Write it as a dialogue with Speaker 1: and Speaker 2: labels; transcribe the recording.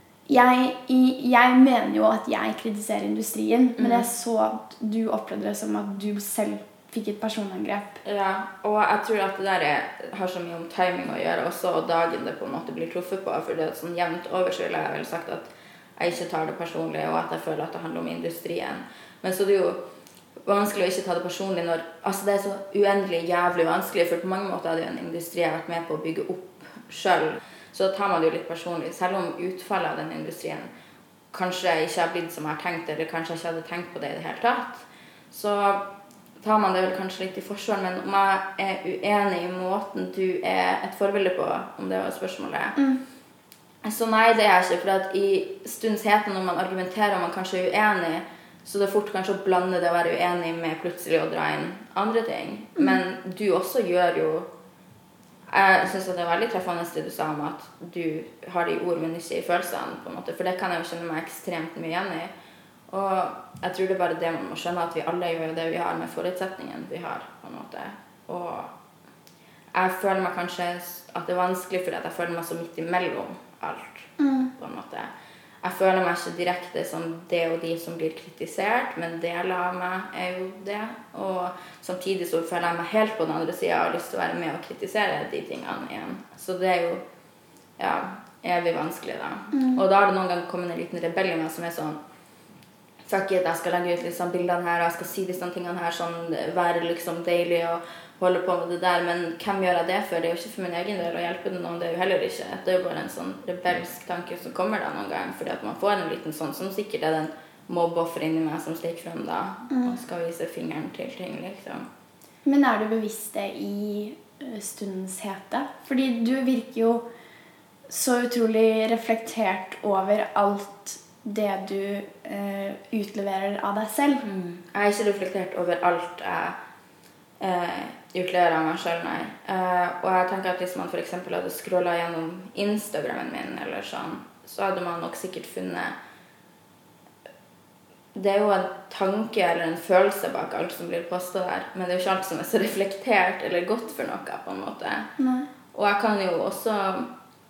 Speaker 1: jeg, jeg mener jo at jeg kritiserer industrien, men jeg så at du opplevde det som at du selv fikk et personangrep.
Speaker 2: Ja, og jeg tror at det der er, har så mye om timing å gjøre også, og dagen det på en måte blir truffet på. For det er sånn jevnt over så ville jeg vel sagt at jeg ikke tar det personlig, og at jeg føler at det handler om industrien. Men så er det jo vanskelig å ikke ta det personlig når Altså, det er så uendelig jævlig vanskelig, for på mange måter er det jo en industri jeg har vært med på å bygge opp sjøl. Så da tar man det jo litt personlig, selv om utfallet av den industrien kanskje ikke har blitt som jeg har tenkt, eller kanskje jeg ikke hadde tenkt på det i det hele tatt, så tar man det vel kanskje litt i forsvar. Men om jeg er uenig i måten du er et forbilde på, om det var spørsmålet Så nei, det er jeg ikke. For i stundens hete, når man argumenterer og man kanskje er uenig, så det er fort kanskje å blande det å være uenig med plutselig å dra inn andre ting. Men du også gjør jo Jeg syns det er veldig treffende det du sa om at du har det i ord, men ikke i følelsene. på en måte, For det kan jeg jo kjenne meg ekstremt mye igjen i. Og jeg tror det er bare det man må skjønne, at vi alle gjør det vi har med forutsetningen vi har. på en måte. Og jeg føler meg kanskje at det er vanskelig fordi jeg føler meg så midt imellom alt. på en måte. Jeg føler meg ikke direkte som det og de som blir kritisert, men deler av meg er jo det. Og samtidig så føler jeg meg helt på den andre sida og har lyst til å være med og kritisere de tingene igjen. Så det er jo ja, evig vanskelig, da. Og da har det noen ganger kommet en liten rebell i meg som er sånn Fuck it, jeg skal legge ut liksom bildene her, og jeg skal si disse tingene her, sånn være liksom deilig og holde på med det der. Men hvem gjør jeg det for? Det er jo ikke for min egen del å hjelpe noen, det er jo heller ikke. Det er jo bare en sånn rebelsk tanke som kommer da noen gang, fordi at man får en liten sånn som sikkert er den mobbeofferet inni meg som stikker frem da, og skal vise fingeren til ting, liksom.
Speaker 1: Men er du bevisst det i eh, stundens hete? Fordi du virker jo så utrolig reflektert over alt det du eh, utleverer av deg selv.
Speaker 2: Jeg har ikke reflektert over alt jeg eh, utleverer av meg sjøl, nei. Eh, og jeg tenker at hvis man f.eks. hadde scrolla gjennom Instagrammen min, eller sånn, så hadde man nok sikkert funnet Det er jo en tanke eller en følelse bak alt som blir posta der, men det er jo ikke alt som er så reflektert eller godt for noe, på en måte.
Speaker 1: Nei.
Speaker 2: Og jeg kan jo også